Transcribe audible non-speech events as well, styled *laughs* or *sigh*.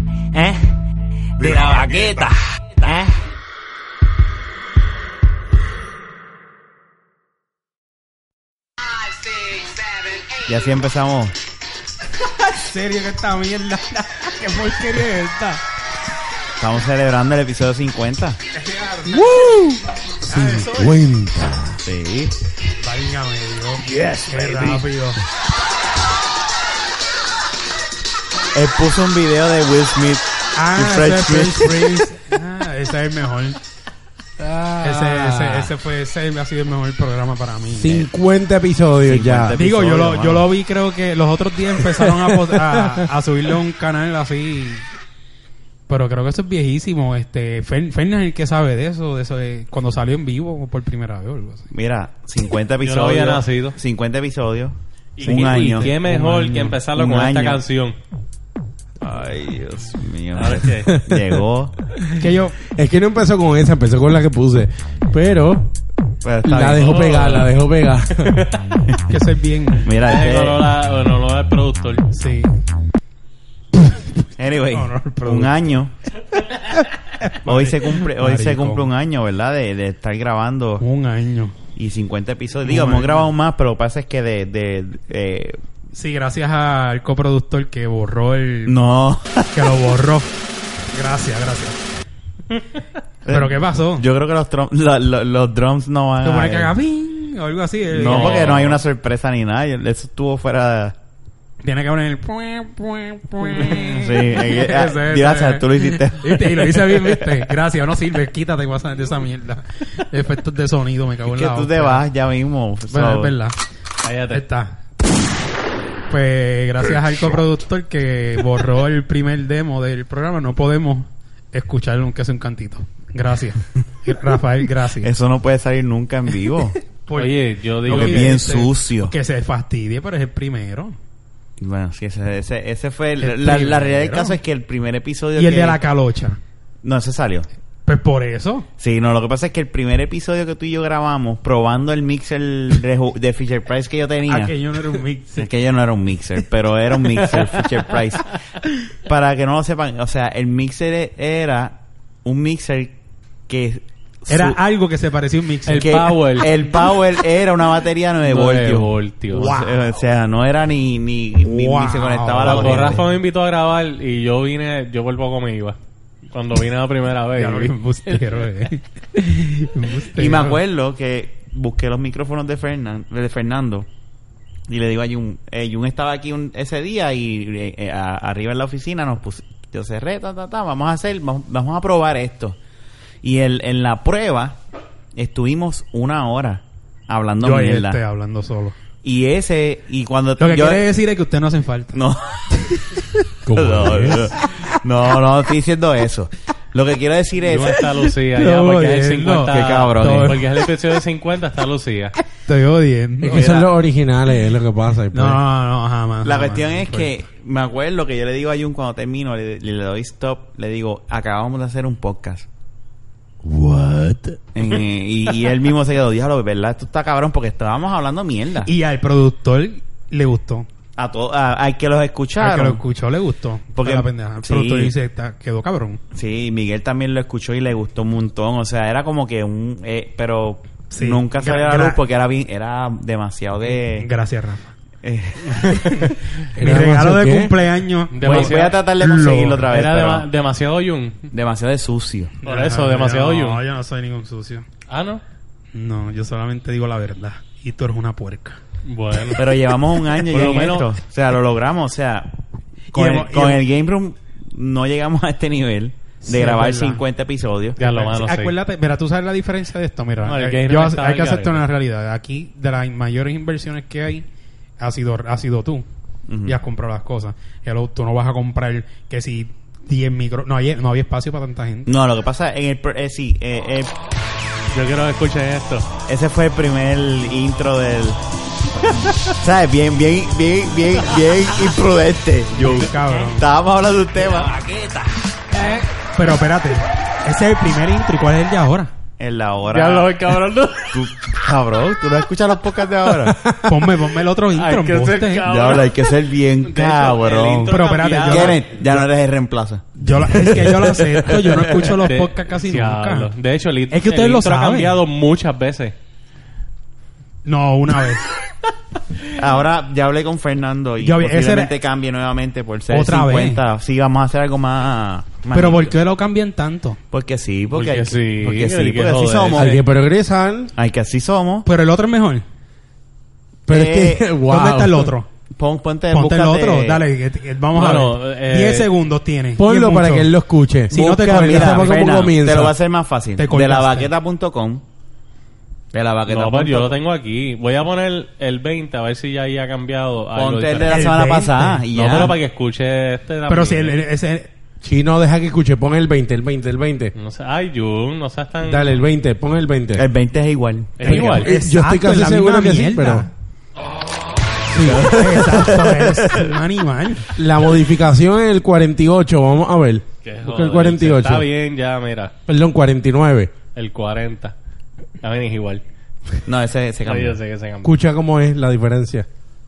¿Eh? De la baqueta. ¿Eh? Y así *laughs* empezamos. serio que esta mierda? *laughs* ¿Qué porquería es esta? Estamos celebrando el episodio *laughs* 50. Ah, Cuenta. Sí. Válgame Dios. Yes, Qué *laughs* rápido. Él puso un video de Will Smith Ah, y ese Fred es Smith. Fresh Prince. Ah, ese es el mejor. Ah, Ese, ese, ese fue, ese ha sido el mejor programa para mí. 50 episodios 50 ya. episodios. Digo, yo lo, mano. yo lo vi, creo que los otros días empezaron a, pos- a, a subirle a un canal así. Pero creo que eso es viejísimo. Este, Fer, Fer es el que sabe de eso, de eso de cuando salió en vivo por primera vez o algo así. Mira, 50 Yo episodios. no había nacido. 50 episodios. Y Un qué- año. Y qué Un mejor año. que empezarlo Un con esta año. canción. Ay, Dios mío. Ahora qué. Llegó. Que yo, Es que no empezó con esa, empezó con la que puse. Pero Pero pues, está la bien. dejó Oh. pegar, la dejó pegar. *laughs* que soy bien. *laughs* Mira, este- es Es el que- olor a- el olor al productor. Sí. Anyway, No, no, el producto. un año. hoy se cumple, hoy se Marico. cumple un año, ¿verdad? De, de estar grabando Un año. y 50 episodios. Digo, Un hemos año. grabado más, pero lo que pasa es que de, de, eh, Sí, gracias al coproductor que borró el. no. Que lo borró. Gracias, gracias. Pero ¿qué pasó? Yo creo que los, trom- lo- lo- los drums no van Se supone que haga a... ping o algo así. eh, No, No. porque no hay una sorpresa ni nada. Eso estuvo fuera... Tiene que poner el. pue, pue, pue. *laughs* Sí, *laughs* eh, eh, Ese, gracias, ese. tú lo hiciste. ¿Viste? Y lo hice bien, ¿viste? Gracias, no sirve, quítate WhatsApp de esa mierda. Efectos de sonido, me cago Que en la tú te hostia. vas ya mismo. Bueno, so- es verdad. Ahí Cállate. está. Pues gracias al coproductor que borró el primer demo del programa, no podemos escucharlo aunque sea un cantito. Gracias. Rafael, gracias. Eso no puede salir nunca en vivo. Por- Oye, yo digo Porque es que- bien se- sucio. Que se fastidie, pero es el primero. Bueno, sí, ese, ese, ese fue... el- El la, la realidad del primero. caso es que el primer episodio... Y el que- de la calocha. No, ese salió. Pues por eso. Sí, no, lo que pasa es que el primer episodio que tú y yo grabamos, probando el mixer de, ju- de Fisher Price que yo tenía, Aquello no era un mix. es que yo no era un mixer, pero era un *laughs* mixer Fisher Price. Para que no lo sepan, o sea, el mixer e- era un mixer que. su- Era algo que se parecía a un mix. El que- Power. El Power era una batería 9 Nueve voltios. voltios. O sea, O sea, no era ni, ni, ni, ni se Wow. conectaba a la Cuando corriente. Rafa me invitó a grabar y yo vine, yo vuelvo como iba. Cuando vine la primera vez. Ya lo vi, embustero, eh. Embustero. Y me acuerdo que busqué los micrófonos de, Fernan- de Fernando y le digo a Jun, eh, Jun estaba aquí un- ese día y eh, eh, a- arriba en la oficina nos puse, yo cerré, ta, ta, ta, vamos a hacer, vamos, vamos a probar esto. Y el, en la prueba estuvimos una hora hablando Yo ahí mierda. estoy hablando solo. Y ese, y cuando Lo que yo- quiere decir es que usted no hacen falta. *laughs* no. ¿Cómo no, es? no, no, no estoy diciendo eso. Lo que quiero decir es, No está *laughs* Lucía ya, No, porque es el bien, no. 50. Qué Pues, cabrón, eh. Porque es el episodio de 50, está Lucía. Estoy odiando. Es que son los originales, es lo que pasa. y No, pues, no, no, jamás. La jamás. cuestión es pues. que me acuerdo que yo le digo a Jun cuando termino, le, le doy stop, le digo, acabamos de hacer un podcast. What? En, eh, y, y él mismo se quedó, diablo, ¿verdad? Esto está cabrón porque estábamos hablando mierda. Y Y al productor le gustó. a todo, a- al que los Al que escucharon. lo escuchó le gustó. Porque- Porque la pendeja. El sí. productor dice, "Está- quedó cabrón. sí, Miguel también lo escuchó y le gustó un montón. O sea, era como que un... eh, pero Sí. nunca salió a Gra- la luz gra- porque era, bien, era demasiado de... Gracias, Rafa. eh, Mi ¿Era regalo de demasiado qué? cumpleaños. De- voy, voy a tratar de conseguirlo otra vez. Era pero dema- demasiado Jun. demasiado de sucio. Por Ajá, eso, demasiado yo. No, Jun. yo no soy ningún sucio. Ah, no. No, yo solamente digo la verdad. Y tú eres una puerca. Bueno. Pero llevamos un *laughs* año Por ya lo en menos- esto. O sea, lo logramos. O sea, con, hemos- el, y con hemos- el Game Room no llegamos a este nivel de Sí, es grabar verdad. 50 episodios. Ya lo mano, sí. Acuérdate, mira, tú sabes la diferencia de esto, mira. No, el eh, Game yo- Room hay estaba que al aceptar garete. una realidad. Aquí, de las mayores inversiones que hay, ha sido, ha sido tú. Ujú. Y has comprado las cosas. Hello, tú no vas a comprar que si 10 micro... No, hay- no había espacio para tanta *laughs* gente. No, lo que pasa en el... pr- eh, sí, eh, eh, Yo quiero que escuchen esto. ese fue el primer intro del... *laughs* ¿Sabes? Bien, bien, bien, bien, bien imprudente. Yo, Cabrón. estábamos hablando de un tema. Pero espérate, ese es el primer intro. ¿Y cuál es el de ahora? en la hora. Ya lo el cabrón. no. Tú, cabrón, tú no escuchas los podcasts de *laughs* ahora. Ponme, ponme el otro intro, que embuste. ser cabrón. Diablo, hay que ser bien De hecho, el cabrón. intro Pero espérate, cambiaba. yo- Kenneth, ya no eres el reemplazo. Yo la- es que yo lo acepto, yo no escucho *laughs* los De- podcasts casi Diablo. nunca. De hecho, el, Es que ustedes el lo intro ha saben. cambiado muchas veces. No, una *laughs* vez. Ahora ya hablé con Fernando y Yo vi- ese posiblemente era- cambie nuevamente por ser Otra 50. Sí, vamos a hacer algo más. más Pero limpio. ¿por qué lo cambian tanto? Porque sí, porque, Porque hay- sí, porque sí, hay que porque así joder. somos. Hay que progresar. Hay que así somos. Pero el otro es mejor. Pero Eh, es *laughs* que, wow. ¿Dónde está el otro? Pon, ponte, Ponte el Eh, búscate- otro, dale, que- que- vamos a Bueno, ver. eh, 10 segundos tiene. Ponlo Bien para mucho. que él lo escuche. Sí. Si no te Busca, colgaste, mira, ¿cómo Fernan, comienza? Te lo va a hacer más fácil. Te De colgaste. la vaqueta.com. De la No, vaqueta.com. pero yo lo tengo aquí. Voy a poner el 20 a ver si ya ahí ha cambiado algo. Ponte el de la diferente. El semana 20. pasada y ya. No, pero para que escuche este también. Pero si el, el- ese... Si no, deja que escuche. Pon el 20, el 20, el 20. No sé. Ay, Jun, no seas Mm. tan... Dale, el 20. Pon el 20. El 20 es *laughs* igual. Es igual. Eh, yo estoy pues, Exacto, es casi la seguro misma que sí, pero... mierda. Exacto, es *laughs* un animal. La modificación en el 48, vamos a ver. Que Busca el joder, 48. Está bien ya, mira. Perdón, 49. El 40. También es igual. No, ese se Ay, cambió. yo sé que se cambió. Escucha cómo es la diferencia.